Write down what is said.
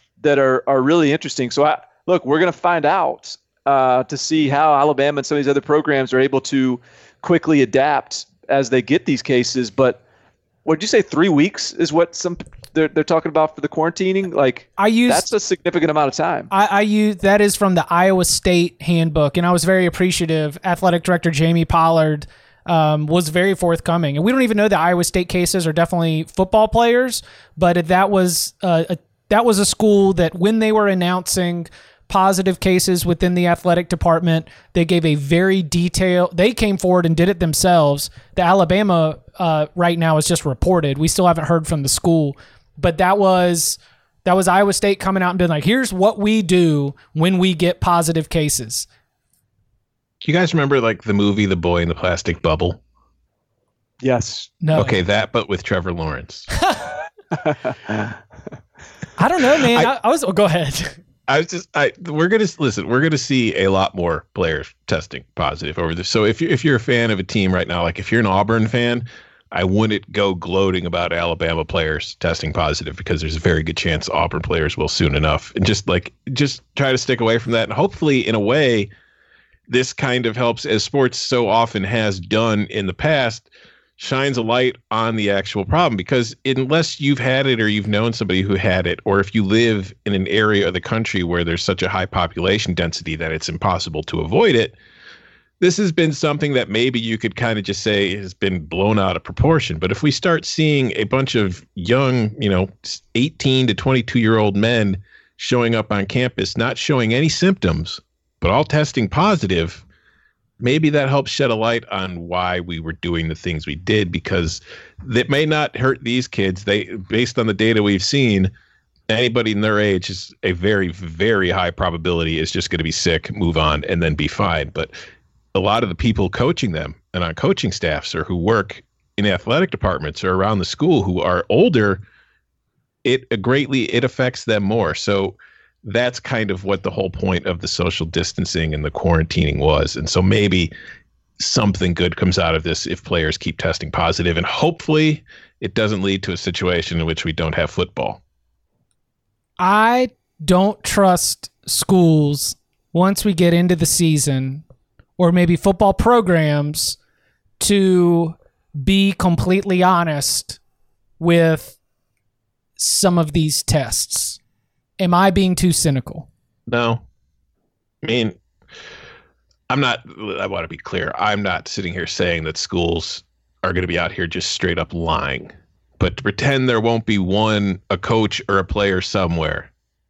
that are are really interesting. So I look, we're going to find out uh, to see how Alabama and some of these other programs are able to quickly adapt as they get these cases. But what did you say? Three weeks is what some they're, they're talking about for the quarantining. Like I use that's a significant amount of time. I, I use that is from the Iowa State handbook, and I was very appreciative. Athletic director Jamie Pollard um, was very forthcoming, and we don't even know the Iowa State cases are definitely football players, but that was uh, a, that was a school that when they were announcing positive cases within the athletic department. They gave a very detailed. They came forward and did it themselves. The Alabama uh, right now is just reported. We still haven't heard from the school, but that was that was Iowa State coming out and being like, "Here's what we do when we get positive cases." Do you guys remember like the movie The Boy in the Plastic Bubble? Yes. No. Okay, that but with Trevor Lawrence. I don't know, man. I, I, I was. Oh, go ahead. I was just I we're gonna listen. We're gonna see a lot more players testing positive over this. So if you if you're a fan of a team right now, like if you're an Auburn fan, I wouldn't go gloating about Alabama players testing positive because there's a very good chance Auburn players will soon enough. And just like just try to stick away from that. And hopefully, in a way, this kind of helps, as sports so often has done in the past, shines a light on the actual problem because unless you've had it or you've known somebody who had it or if you live in an area of the country where there's such a high population density that it's impossible to avoid it this has been something that maybe you could kind of just say has been blown out of proportion. But if we start seeing a bunch of young you know 18 to 22 year old men showing up on campus not showing any symptoms but all testing positive maybe that helps shed a light on why we were doing the things we did because that may not hurt these kids. They based on the data we've seen anybody in their age is a very very high probability is just going to be sick move on and then be fine. But a lot of the people coaching them and on coaching staffs or who work in athletic departments or around the school who are older it greatly it affects them more so that's kind of what the whole point of the social distancing and the quarantining was. And so maybe something good comes out of this if players keep testing positive and hopefully it doesn't lead to a situation in which we don't have football. I don't trust schools once we get into the season or maybe football programs to be completely honest with some of these tests am I being too cynical? No. I mean, I'm not, I want to be clear. I'm not sitting here saying that schools are going to be out here just straight up lying. But to pretend there won't be one, a coach or a player somewhere